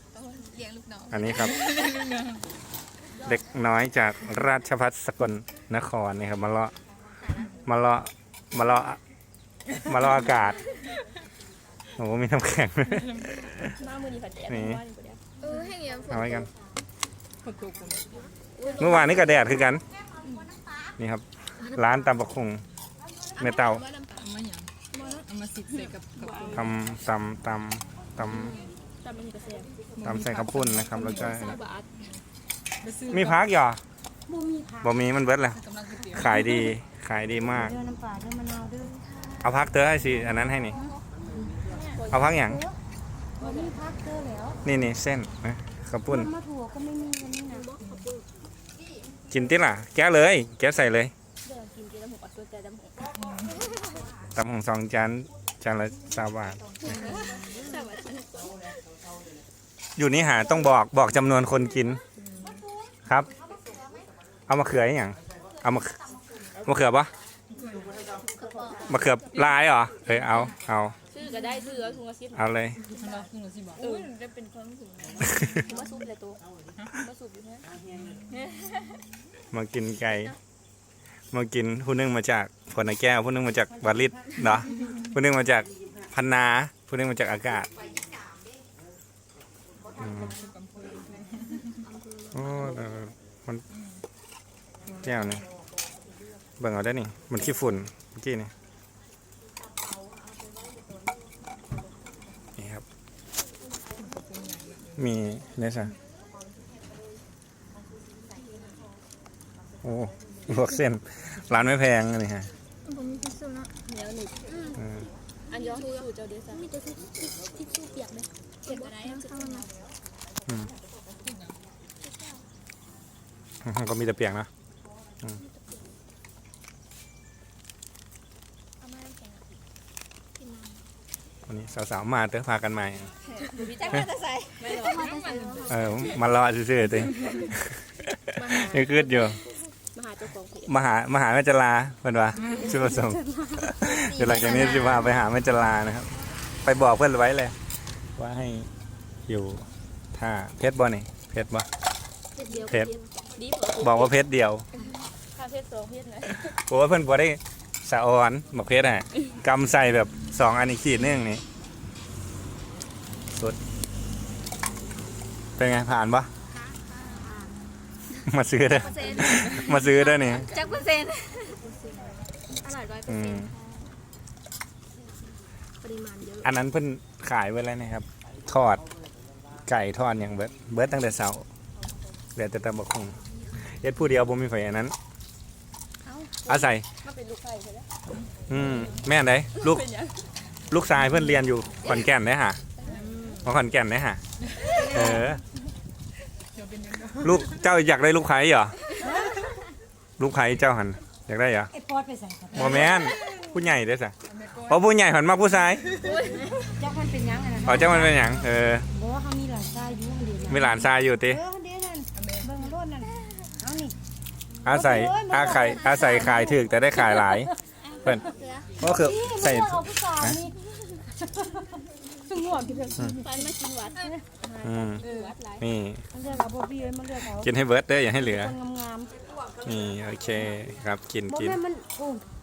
เลี้ยงลูกน้องอันนี้ครับ เด็กน้อยจากราชพัฒสกลนครนี่ครับมาเลาะมาเลาะมาเลาะมาเลาะอากาศโอ้โหมีน้ำแข็งมามือนี้ผัดแดดนี่ว่านี่ผัดแดดเออให้เงี้ยฝนเอาไว้กันฝนตกฝนตกเมื่อวานนี้ก็แดดคือกัน นี่ครับ ร้านตำบักคงแม่เตาเอา มาหยังเอามาสิใส่กับกับทำตำตำตตำมันนี่กระเซียำตำใส่ข้าวปุ้นนะครับแล้วก็ซาบะอัดไปซื้อมีพักเหรอบ่มีผักบ่มีมันเบิดแล้วกำลังก๋วยเตี๋ยวขายดีขายดีมาก เดือน้ำปลาเดือมะนาวเด้อเอาพักเตอให้สิอันนั้นให้นี่ เอาพักอย่างบ่มีผักเด้อแล้วนี่นี่เส้นนะข้าวปุ้นมาถั่วก็ไม่มีวันนี้นะกินติล่ะ แก้เลย แก้ใส่เลยเดี๋ยวกินกินแล้วหมูอัดตัวใจดำหมูตำของสองจาน จานละสามบาท อยู่นี่หาต้องบอกบอกจำนวนคนกินครับ เอามาเขืออย่างเอามามาเขือปะมาเขือลายเหรอเออเอาเอาซื้อก็ได้ซื้อเอาถุงละสิบเอาเลยเราถุงละสิบบาทเออได้เป็นความรู้สึกมาซุปเลยตัวมาซุปอยู่ฮะมากินไก่มากินผู้หนึงมาจากผลนาแก้วผู้หนึงมาจากวาลิตเนาะ ผู้หนึงมาจากพันนาผู้หนึงมาจากอากาศอืมโอ้แต่มันแก้วนี่เบิ่งเอาได้นี่ มันขี้ฝุ่นเมื่อกี้นี่นี่ครับ มีเนี่ยสะโอ้ลวกเส้น ร้านไม่แพงนี่ฮะ ผมมีพิซซ่าเนาะเหนียวหนึบอืมอั นย้อนสูตรเจ้าเดซ่ามีแต่ทิชทิชชู่เปียกไหมเก็บอะไรข้างในก็มีแต่เปียกนะเอามาน้ำแข็งกินน้วันนี้สาวๆมาเตอพากันมาพี่แจ็คมาจะใส่ไม่หรอกำมาแต่ใส่แล้วเออมารอซื่อๆตัวนี่คืดอยู่มาหาเจ้าของเพจมาหามาหาแม่จลาเพื่อนว่าชื่อประสงค์เดี๋ยวหลังจากนี้จะพาไปหาแม่จลานะครับ ไปบอกเพื่อนไว้เลย ว่าให้อยู่ท่าเพชรบ่นี่เพชรบ่เจ็ดเดียวเพชร ดีเผื่อบอกว่าเพชรเดียวค่าเพชรสองเพชรนะโอ้ยเพื่อนบ่ได้สะออนบอกเพชรอะกำใส่แบบสองอันอีกขีดหนึงนี่สุด เป็นไงผ่านปะมาซื้อได้อเปอร์เซ็นต์มาซื้อได้อนี่ จักเปอร์เซ็นต์อร่อยร้อยเปออืร์เซ็นมต์ป ริมาณเยอะอันนั้นเพิ่นขายไว้แล้วนะครับ ทอดไก่ทอดอย่างเบิดเบิดตั้งแต่เช้าเหลือแต่ตะบกคงเอ็ดผู้เดียวบ่มีไฟอันนั้น เอ้าอาศัยมาเป็นลูกไข่ใช่ไหมอืมแม่นไดลูกเป็นยังลูกชายเพื่อนเรียนอยู่ขอนแก่นได้ฮะมาขอนแก่นได้ฮะเออเดี๋ยวเป็นยังไงลูกเจ้าอยากได้ลูกไผ่เหรอ ลูกไผ่เจ้าหันอยากได้เหรอไอ้ปอดไปใส่ครับบ่แม่นผู้ใหญ่เด้อสะ เพราะผู้ใหญ่หันมากผู้ชายจักมันเป็นหยังอะนะอ๋อเจ้ามันเป็นหยังเออบ่ว่าเขามีหลานชายอยู่คนเดียวมีหลานชายอยู่ติเออคนเดียวนั่นเบิ่งโลดนั่นเอานี่อาศัยอาศัยอาศัยขายถึกแต่ได้ขายหลายเพิ่นก็คือใส่นี่มันเอาผู้สาวนี่ซึ่งง่วงพี่เพื่อนฟันมากินวัดอืมเออวัดไรนี่มันเลือกเอาบ่พี่เอ้ยมันเลือกเอากินให้เบิร์ดเด้ออย่าให้เหลือคนงามนี่โอเคครับกินๆบ่กิน แม่นมันโอ้